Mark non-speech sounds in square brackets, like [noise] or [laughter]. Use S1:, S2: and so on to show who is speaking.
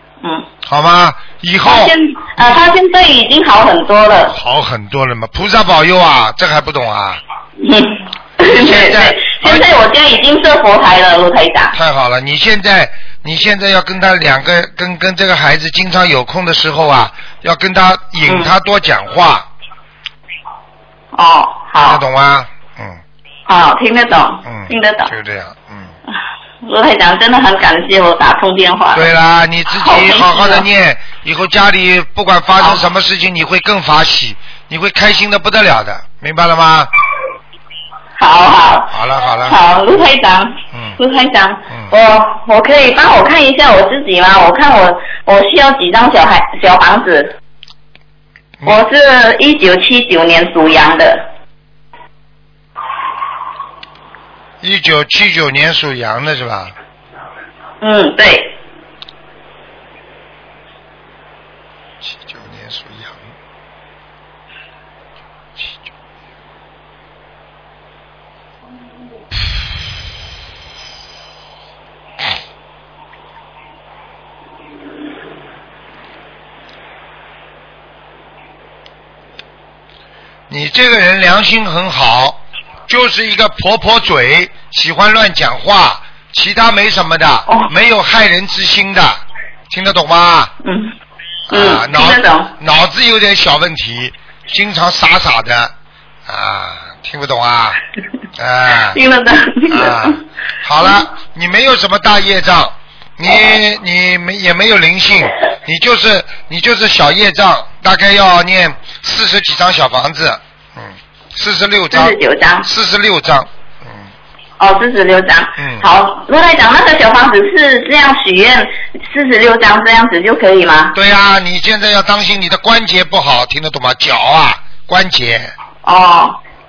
S1: 嗯，
S2: 好吗？以后
S1: 他现啊，他现在已经好很多了。
S2: 好很多了嘛，菩萨保佑啊，这还不懂啊？
S1: 嗯，对
S2: 现在
S1: 对， [laughs] 现在我家已经设佛台了，卢台长。
S2: 太好了，你现在你现在要跟他两个跟跟这个孩子经常有空的时候啊，要跟他引
S1: 嗯
S2: 他多讲话，
S1: 哦，
S2: 听
S1: 好
S2: 得，懂吗？嗯
S1: 好，听得懂，
S2: 嗯，
S1: 听得懂。
S2: 就这样，嗯。
S1: 卢台长真的很感谢我打通电话。
S2: 对啦，你自
S1: 好开
S2: 己
S1: 心啊
S2: 好好的念，以后家里不管发生什么事情，你会更发喜，你会开心的不得了的，明白了吗？
S1: 好好
S2: 好了好了，
S1: 好，卢台长，
S2: 嗯
S1: 卢台长，
S2: 嗯
S1: 我我可以帮我看一下我自己吗？我看我我需要几张小孩小房子？
S2: 嗯
S1: 我是一九七九年属羊的，
S2: 一九七九年属羊的是吧？
S1: 嗯，对，
S2: 七九年属羊，七九你这个人良心很好，就是一个婆婆嘴，喜欢乱讲话，其他没什么的，
S1: 哦
S2: 没有害人之心的，听得懂吗？
S1: 嗯
S2: 啊
S1: 嗯，，
S2: 脑
S1: 听得懂，
S2: 脑子有点小问题，经常傻傻的，啊，听不懂啊，
S1: [laughs]
S2: 啊
S1: 听得懂，哎听得
S2: 啊
S1: 懂，，
S2: 好了，你没有什么大业障，你你没也没有灵性，你就是你就是小业障，大概要念四十几张小房子，嗯，四十六
S1: [laughs] 四
S2: 张
S1: 十，九张。
S2: 四十六张，嗯，
S1: 哦，四十六张。
S2: 嗯
S1: 好，卢台长，那个小房子是这样许愿，四十六张这样子就可以吗？
S2: 对呀、你现在要当心你的关节不好，听得懂吗？脚啊，关节，
S1: 哦，